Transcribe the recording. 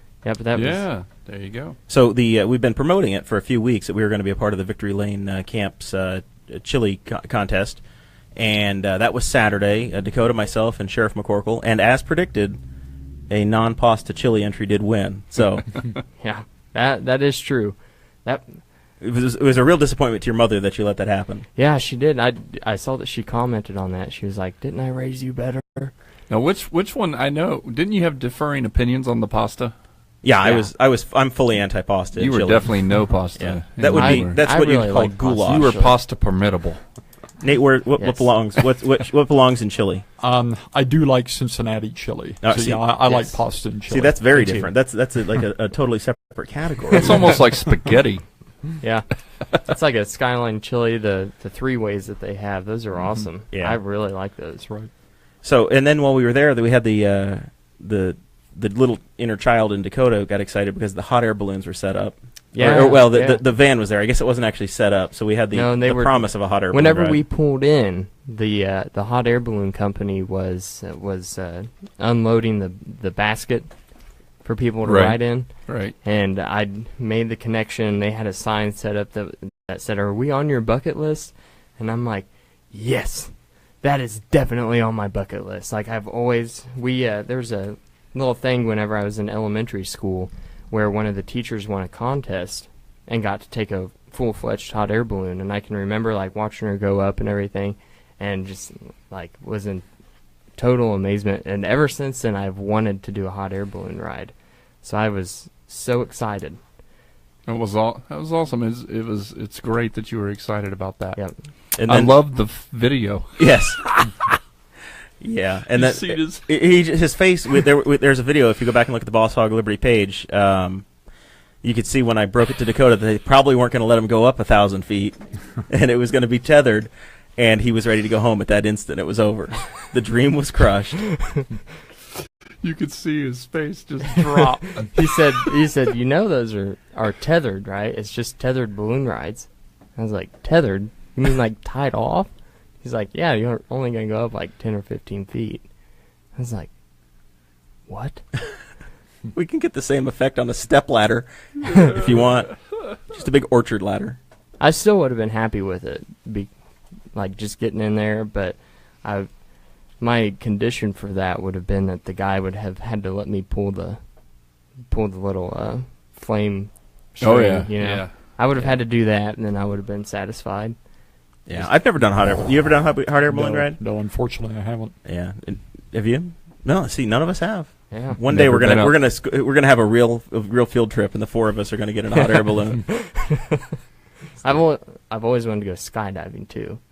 Yep, that was Yeah, there you go. So the uh, we've been promoting it for a few weeks that we were going to be a part of the Victory Lane uh, Camp's uh, chili co- contest, and uh, that was Saturday. Uh, Dakota, myself, and Sheriff McCorkle, and as predicted, a non-pasta chili entry did win. So yeah. That that is true. That it, was, it was a real disappointment to your mother that you let that happen. yeah, she did. I I saw that she commented on that. She was like, "Didn't I raise you better?" Now, which which one? I know. Didn't you have differing opinions on the pasta? Yeah, I Yeah. was, I was, I'm fully anti-pasta. you were chili. definitely no pasta. Yeah. You That would be I- were- that's I what really you'd call like pasta. goulash. you were Actually. pasta permittable. Nate, where what, what Yes. belongs? What, what what belongs in chili? Um, I do like Cincinnati chili. Oh, so see, yeah, I, I yes. like pasta and chili. See, that's very too. different. That's that's a, like a, a totally separate category. It's almost like spaghetti. Yeah, it's like a skyline chili. The the three ways that they have those are awesome. Mm-hmm. Yeah. I really like those. Right. So, and then while we were there, we had the uh, the the little inner child in Dakota got excited because the hot air balloons were set up. Yeah. Or, or, well, the, yeah. the the van was there. I guess it wasn't actually set up, so we had the, No, and they the were- promise of a hot air Whenever balloon. we ride. pulled in, the uh, the hot air balloon company was uh, was uh, unloading the the basket for people to Right. ride in, Right. and I made the connection. They had a sign set up that that said, "Are we on your bucket list?" And I'm like, "Yes, that is definitely on my bucket list." Like I've always we uh, there's a little thing whenever I was in elementary school where one of the teachers won a contest and got to take a full fledged hot air balloon, and I can remember like watching her go up and everything, and just like was in total amazement. And ever since then, I've wanted to do a hot air balloon ride. So I was so excited. It was all. That was awesome. It was, it was. It's great that you were excited about that. Yep. and I love the f- video. yes. yeah, and You that see this? he- he j- his face. with- there, with- there's a video. If you go back and look at the Boss Hog Liberty page, um, you could see when I broke it to Dakota that they probably weren't going to let him go up a thousand feet, and it was going to be tethered, and he was ready to go home at that instant. It was over. The dream was crushed. You could see his face just drop. He said, "He said, you know those are are tethered, right? It's just tethered balloon rides." I was like, "Tethered? You mean like tied off?" He's like, "Yeah, you're only gonna go up like ten or fifteen feet." I was like, "What?" We can get the same effect on a step ladder if you want. Just a big orchard ladder. I still would have been happy with it, be, like just getting in there, but I, my condition for that would have been that the guy would have had to let me pull the, pull the little uh, flame. String, you know? Oh, Yeah. I would have had to do that, and then I would have been satisfied. Yeah, I've never done hot air. You ever done hot, hot air balloon no, ride? No, unfortunately, I haven't. Yeah. And- Have you? No. See, none of us have. Yeah. One day Never we're gonna been we're up. gonna sc- we're gonna have a real a real field trip, and the four of us are gonna get in a hot air balloon. I've al- I've always wanted to go skydiving too.